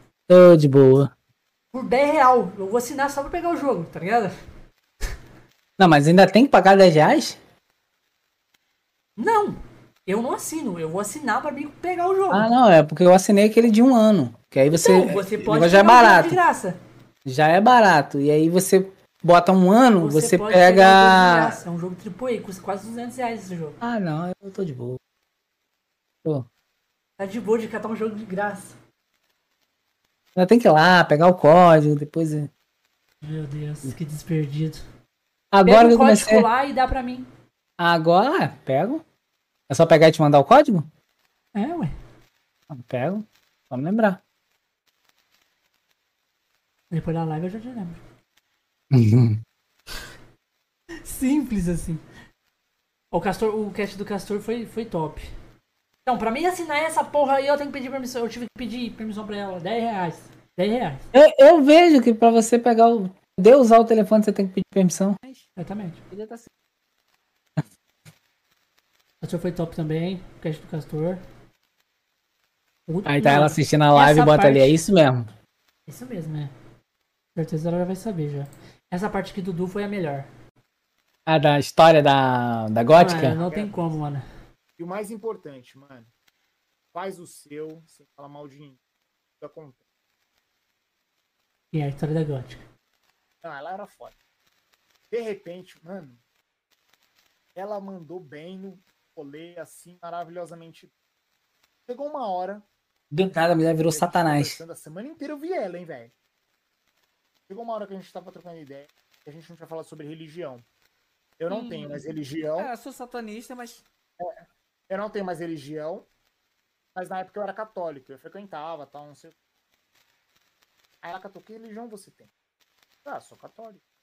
Tô de boa. Por 10 real. Eu vou assinar só pra pegar o jogo, tá ligado? Não, mas ainda tem que pagar 10 reais? Não. Eu não assino. Eu vou assinar pra mim pegar o jogo. Ah, não, é porque eu assinei aquele de um ano. Que aí você. Então, você o pode negócio já é pegar o jogo barato. de graça. Já é barato. E aí você bota um ano, você, pode pega. pegar o jogo de graça. É um jogo AAA, custa quase 200 reais esse jogo. Ah, não, eu tô de boa. Pô, Tá de boa de catar um jogo de graça. ainda tem que ir lá, pegar o código, depois. é. Meu Deus, que desperdido. Agora Pega que o eu código comecei. lá e dá pra mim. Agora, ah, pego. É só pegar e te mandar o código? É, ué. Ah, Pego. Vamos lembrar. Depois da live eu já te lembro. Simples assim. O Castor, o cast do Castor foi, foi top. Então, pra mim assinar essa porra aí, eu tenho que pedir permissão. Eu tive que pedir permissão pra ela. 10 reais. 10 reais. Eu, eu vejo que pra você pegar o. Poder usar o telefone, você tem que pedir permissão. Exatamente. tá O Castor foi top também. O cast do Castor. Aí tá ela assistindo a Essa live e bota ali. É parte- isso mesmo. Isso mesmo, é. Com certeza ela já vai saber já. Essa parte aqui do Dudu foi a melhor. Ah, da história da, da Mano, gótica? É, não tem como, mano. E o mais importante, mano, faz o seu sem falar mal de ninguém. Isso acontece. E é a história da gótica. Não, ela Ah, era foda. De repente, mano, ela mandou bem no rolê, assim, maravilhosamente. bem. Chegou uma hora, Do nada a mulher virou satanás. conversando a semana inteira, eu vi ela, hein, velho. Chegou uma hora que a gente tava trocando ideia e a gente não tinha falado sobre religião. Eu não Hum. tenho mais religião. É, É, eu sou satanista, mas. Eu não tenho mais religião, mas na época eu era católico, eu frequentava, tal, não sei o quê. Aí ela catou, que religião você tem? Ah, sou católico.